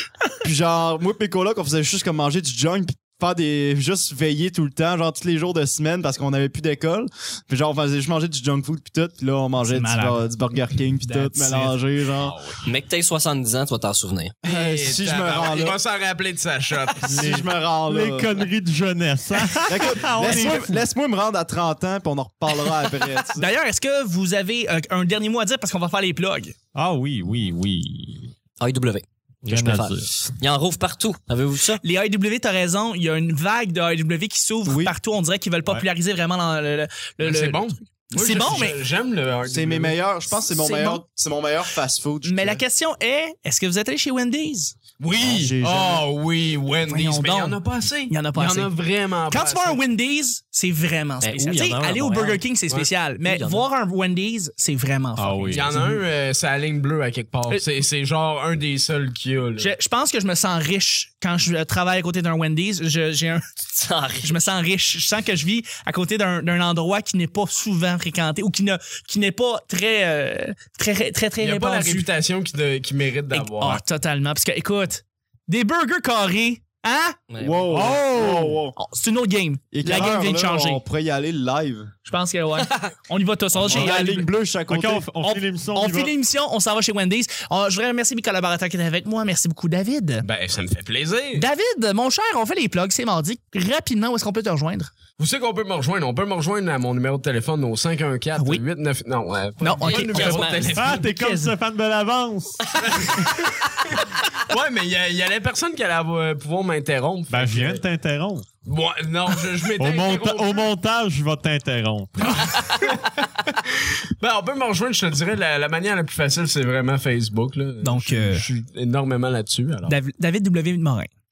Puis genre, moi et Pécola, on faisait juste comme manger du junk puis faire des juste veiller tout le temps genre tous les jours de semaine parce qu'on avait plus d'école puis genre on faisait je mangeais du junk food puis tout puis là on mangeait C'est du, malade. genre, du Burger King puis tout That's it. Ah mélangé genre Mais que t'aies 70 ans, tu vas t'en souvenir. Euh, si je me tabarnak, rends Il là. va s'en rappeler de sa shot. si je me rends là Les conneries de jeunesse, hein? Écoute, Ah laisse-moi laisse-moi me rendre à 30 ans puis on en reparlera après tu sais. D'ailleurs, est-ce que vous avez euh, un dernier mot à dire parce qu'on va faire les plugs? Ah oui, oui, oui. IW. Que je Rien à préfère. dire. Il en rouvre partout. Avez-vous vu ça? Les IW, t'as raison, il y a une vague de IW qui s'ouvre Oui. partout. On dirait qu'ils veulent populariser vraiment dans le. le- le- Ben, C'est le- bon. Moi, C'est je- bon, je- mais- J'aime le. c'est mes meilleurs je pense que c'est mon C'est meilleur bon. c'est mon meilleur fast food je Mais la dirais. question est, est-ce que vous êtes allé chez Wendy's? Ah, Oui. j'ai Ah oui, Wendy's. Voyons Mais il y en donc. a pas assez. Il y en a pas assez. Il y en a vraiment Quand pas tu vas à un assez. Wendy's, c'est vraiment Ben spécial. oui, il y en Tu sais, a un à aller au Montréal. Burger King, c'est spécial. Mais il y en a. voir un Wendy's, c'est vraiment Ah fun. oui. Il y en a un, euh, c'est la ligne bleue à quelque part. Euh, C'est c'est genre un des seuls qu'il y a. là. Je, je pense que je me sens riche quand je euh, travaille à côté d'un Wendy's. Je, j'ai un, Ça arrive. je me sens riche. Je sens que je vis à côté d'un, d'un endroit qui n'est pas souvent fréquenté ou qui, ne, qui n'est pas très, euh, très, très, très, très Il n'y a pas la répandu. réputation qu'il de- qu'il mérite Et- d'avoir. Ah, totalement. Parce que, écoute, des burgers carrés, hein? Mais- wow wow, wow. Oh, c'est une autre game. Et La quelle game heure, vient de là, changer. On pourrait y aller live. Je pense que, ouais. on y va tous. On, va chez- On a la ligne bleue chaque Ok, côté. on, f- on On- finit l'émission. on y va. finit l'émission, on s'en va chez Wendy's. On- je voudrais remercier mes collaborateurs qui étaient avec moi. Merci beaucoup, David. Ben, ça me fait plaisir. David, mon cher, on fait les plugs, c'est mardi. Rapidement, où est-ce qu'on peut te rejoindre? Vous savez qu'on peut me rejoindre. On peut me rejoindre à mon numéro de téléphone au 514 Oui. 89 Non, euh, pas- Non, pas ok, le numéro on se de met- téléphone. Ah, t'es comme Qu'est-ce- Stéphane Bellavance. Ouais, mais il y, a- il y a la personne qui allait avoir- pouvoir m'interrompre. Ben, Fait je viens que- de t'interrompre. Ouais, non, je, je m'étais Au, monta- interrompu. au montage, je vais t'interrompre. Ben, on peut me rejoindre, je te dirais, la, la manière la plus facile, c'est vraiment Facebook. Là. Donc, je, euh, je suis énormément là-dessus. Alors. Dav- David W. Morin.